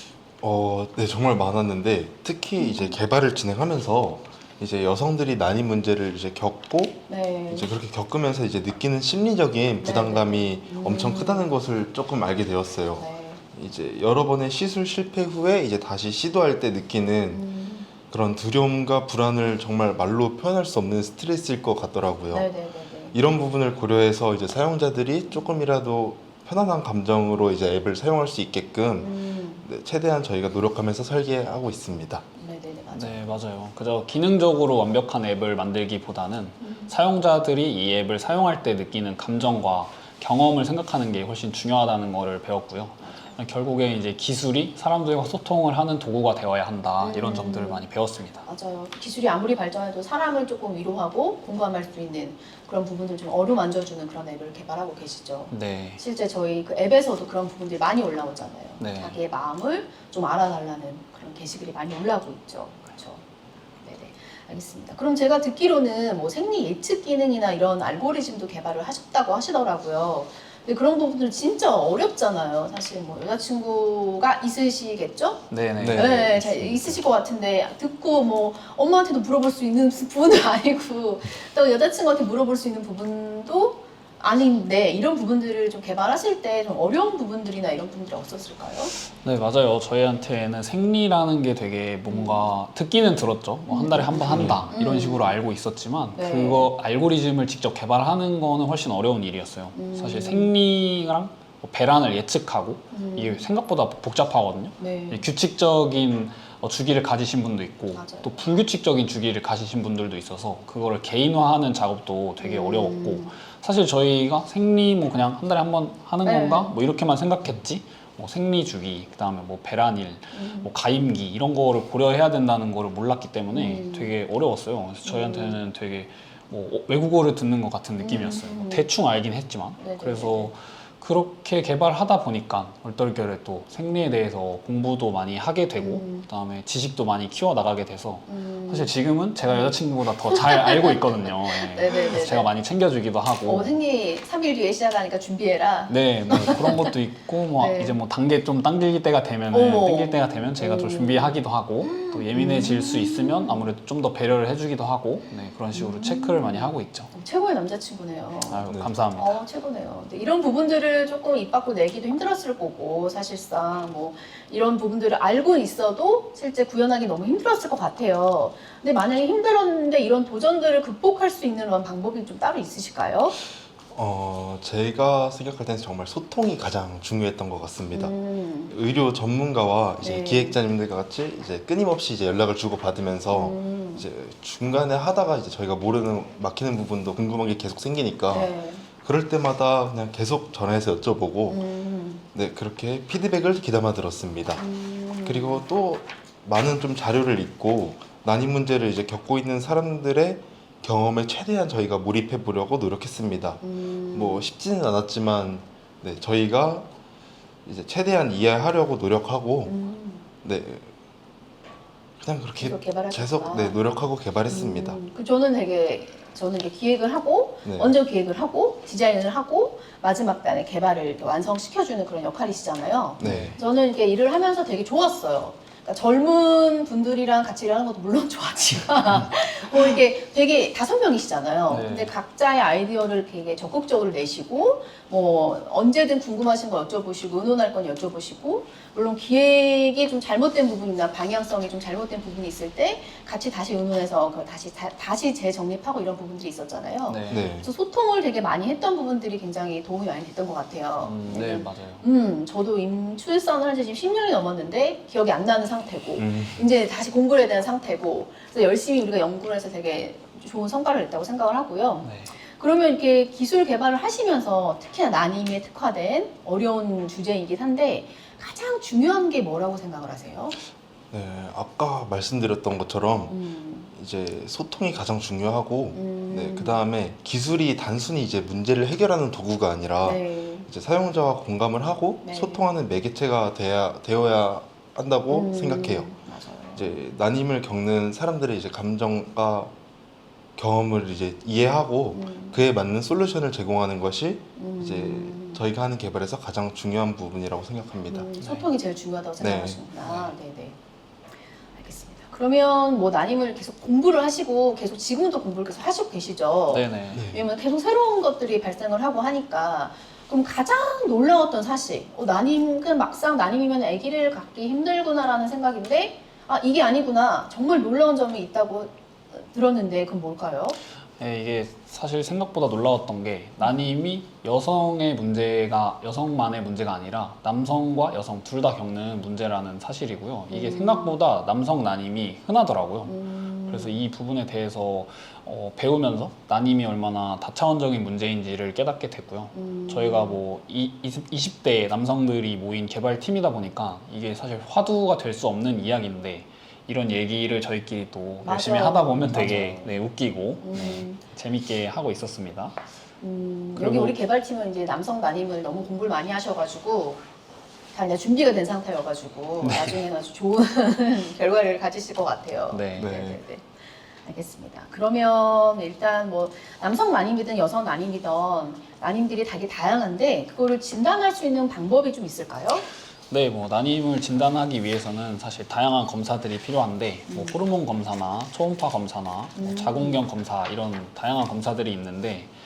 어, 네, 정말 많았는데 특히 이제 개발을 진행하면서 이제 여성들이 난임 문제를 이제 겪고 네. 이제 그렇게 겪으면서 이제 느끼는 심리적인 부담감이 음. 엄청 크다는 것을 조금 알게 되었어요. 네. 이제 여러 번의 시술 실패 후에 이제 다시 시도할 때 느끼는 음. 그런 두려움과 불안을 정말 말로 표현할 수 없는 스트레스일 것 같더라고요. 네네네네. 이런 부분을 고려해서 이제 사용자들이 조금이라도 편안한 감정으로 이제 앱을 사용할 수 있게끔 음. 네, 최대한 저희가 노력하면서 설계하고 있습니다. 네네네 맞아요. 네, 맞아요. 그저 기능적으로 완벽한 앱을 만들기보다는 음. 사용자들이 이 앱을 사용할 때 느끼는 감정과 경험을 생각하는 게 훨씬 중요하다는 것을 배웠고요. 결국에 이제 기술이 사람들과 소통을 하는 도구가 되어야 한다 이런 음. 점들을 많이 배웠습니다. 맞아요. 기술이 아무리 발전해도 사람을 조금 위로하고 공감할 수 있는 그런 부분들 좀 어루만져주는 그런 앱을 개발하고 계시죠. 네, 실제 저희 그 앱에서도 그런 부분들이 많이 올라오잖아요. 네. 자기의 마음을 좀 알아달라는 그런 게시글이 많이 올라오고 있죠. 그렇죠. 네네. 알겠습니다. 그럼 제가 듣기로는 뭐 생리 예측 기능이나 이런 알고리즘도 개발을 하셨다고 하시더라고요. 근데 그런 부분들 진짜 어렵잖아요. 사실 뭐 여자친구가 있으시겠죠? 네, 네. 네. 네, 잘 있으실 것 같은데 듣고 뭐 엄마한테도 물어볼 수 있는 부분은 아니고 또 여자친구한테 물어볼 수 있는 부분도 아닌데 이런 부분들을 좀 개발하실 때 좀 어려운 부분들이나 이런 부분들이 없었을까요? 네, 맞아요. 저희한테는 생리라는 게 되게 뭔가 듣기는 들었죠. 뭐 한 달에 한 번 한다 음. 이런 식으로 알고 있었지만 네. 그거 알고리즘을 직접 개발하는 거는 훨씬 어려운 일이었어요. 음. 사실 생리랑 뭐 배란을 예측하고 음. 이게 생각보다 복잡하거든요. 네. 규칙적인 어, 주기를 가지신 분도 있고 맞아요. 또 불규칙적인 주기를 가지신 분들도 있어서 그거를 개인화하는 작업도 되게 음. 어려웠고 사실 저희가 생리 뭐 그냥 한 달에 한 번 하는 네. 건가 뭐 이렇게만 생각했지 뭐 생리 주기 그다음에 뭐 배란일 음. 뭐 가임기 이런 거를 고려해야 된다는 거를 몰랐기 때문에 음. 되게 어려웠어요. 그래서 저희한테는 되게 뭐 외국어를 듣는 것 같은 느낌이었어요. 뭐 음. 대충 알긴 했지만 네네네. 그래서 그렇게 개발하다 보니까 얼떨결에 또 생리에 대해서 공부도 많이 하게 되고 음. 그다음에 지식도 많이 키워 나가게 돼서 음. 사실 지금은 제가 여자친구보다 더 잘 알고 있거든요. 예. 네네네네. 그래서 제가 많이 챙겨주기도 하고. 어, 생리 3일 뒤에 시작하니까 준비해라. 네, 네, 그런 것도 있고 뭐 네. 이제 뭐 단계 좀 당길 때가 되면 어머. 당길 때가 되면 제가 좀 음. 준비하기도 하고 또 예민해질 수 있으면 아무래도 좀 더 배려를 해주기도 하고 네, 그런 식으로 음. 체크를 많이 하고 있죠. 최고의 남자친구네요. 아유 네. 감사합니다. 어, 최고네요. 근데 이런 부분들을 조금 입 밖으로 내기도 힘들었을 거고, 사실상 뭐 이런 부분들을 알고 있어도 실제 구현하기 너무 힘들었을 것 같아요. 근데 만약에 힘들었는데 이런 도전들을 극복할 수 있는 그런 방법이 좀 따로 있으실까요? 어, 제가 생각할 때는 정말 소통이 가장 중요했던 것 같습니다. 음, 의료 전문가와 이제 네. 기획자님들과 같이 이제 끊임없이 이제 연락을 주고 받으면서 음, 이제 중간에 하다가 이제 저희가 모르는 막히는 부분도 궁금한 게 계속 생기니까 네. 그럴 때마다 그냥 계속 전화해서 여쭤보고 음, 네 그렇게 피드백을 귀담아 들었습니다. 음. 그리고 또 많은 좀 자료를 읽고 난임 문제를 이제 겪고 있는 사람들의 경험에 최대한 저희가 몰입해 보려고 노력했습니다. 음, 뭐 쉽지는 않았지만 네, 저희가 이제 최대한 이해하려고 노력하고 음, 네 그냥 그렇게 계속. 계속 네, 노력하고 개발했습니다. 음, 그 저는 되게 저는 이게 기획을 하고 네. 먼저 기획을 하고 디자인을 하고 마지막 단에 개발을 이렇게 완성시켜주는 그런 역할이시잖아요. 네. 저는 이렇게 일을 하면서 되게 좋았어요. 그러니까 젊은 분들이랑 같이 일하는 것도 물론 좋았지만 뭐 이게 되게 다섯 명이시잖아요. 네. 근데 각자의 아이디어를 되게 적극적으로 내시고 뭐 언제든 궁금하신 거 여쭤보시고 의논할 건 여쭤보시고 물론 기획이 좀 잘못된 부분이나 방향성이 좀 잘못된 부분이 있을 때 같이 다시 의논해서 그걸 다시 다, 다시 재정립하고 이런 부분들이 있었잖아요. 네. 네. 그래서 소통을 되게 많이 했던 부분들이 굉장히 도움이 많이 됐던 것 같아요. 음, 네 왜냐면 맞아요. 음, 저도 임출산을 한 지 지금 10년이 넘었는데 기억이 안 나는 상 태고 음, 이제 다시 공부를 해야 되는 상태고 그래서 열심히 우리가 연구를 해서 되게 좋은 성과를 냈다고 생각을 하고요. 네. 그러면 이렇게 기술 개발을 하시면서 특히나 난임에 특화된 어려운 주제이긴 한데 가장 중요한 게 뭐라고 생각을 하세요? 네. 아까 말씀드렸던 것처럼 음, 이제 소통이 가장 중요하고 음, 네, 그 다음에 기술이 단순히 이제 문제를 해결하는 도구가 아니라 네. 이제 사용자와 공감을 하고 네. 소통하는 매개체가 돼야, 되어야 한다고 음, 생각해요. 맞아요. 이제 난임을 겪는 사람들의 이제 감정과 경험을 이제 이해하고 음, 그에 맞는 솔루션을 제공하는 것이 음, 이제 저희가 하는 개발에서 가장 중요한 부분이라고 생각합니다. 음, 소통이 제일 중요하다고 네. 생각하시는구나. 네. 네 알겠습니다. 그러면 뭐 난임을 계속 공부를 하시고 계속 지금도 공부를 계속 하시고 계시죠? 네네. 네. 왜냐면 계속 새로운 것들이 발생을 하고 하니까 그럼 가장 놀라웠던 사실 어, 난임 그냥 막상 난임이면 아기를 갖기 힘들구나라는 생각인데 아 이게 아니구나 정말 놀라운 점이 있다고 들었는데 그건 뭘까요? 네, 이게 사실 생각보다 놀라웠던 게 난임이 여성의 문제가 여성만의 문제가 아니라 남성과 여성 둘 다 겪는 문제라는 사실이고요. 이게 음. 생각보다 남성 난임이 흔하더라고요. 음, 그래서 이 부분에 대해서 어, 배우면서 난임이 얼마나 다차원적인 문제인지를 깨닫게 됐고요. 음, 저희가 뭐 이, 20, 대 남성들이 모인 개발팀이다 보니까 이게 사실 화두가 될 수 없는 이야기인데 이런 얘기를 저희끼리 또 열심히 맞아요. 하다 보면 되게. 네, 웃기고 음, 네, 재밌게 하고 있었습니다. 음, 그리고- 여기 우리 개발팀은 이제 남성 난임을 너무 공부를 많이 하셔가지고 다 이제 준비가 된 상태여가지고 네. 나중에는 아주 좋은 결과를 가지실 것 같아요. 네. 네. 네. 알겠습니다. 그러면 일단 뭐 남성 난임이든 여성 난임이든 난임들이 되게 다양한데 그거를 진단할 수 있는 방법이 좀 있을까요? 네, 뭐 난임을 진단하기 위해서는 사실 다양한 검사들이 필요한데 뭐 호르몬 검사나 초음파 검사나 뭐 음. 자궁경 검사 이런 다양한 검사들이 있는데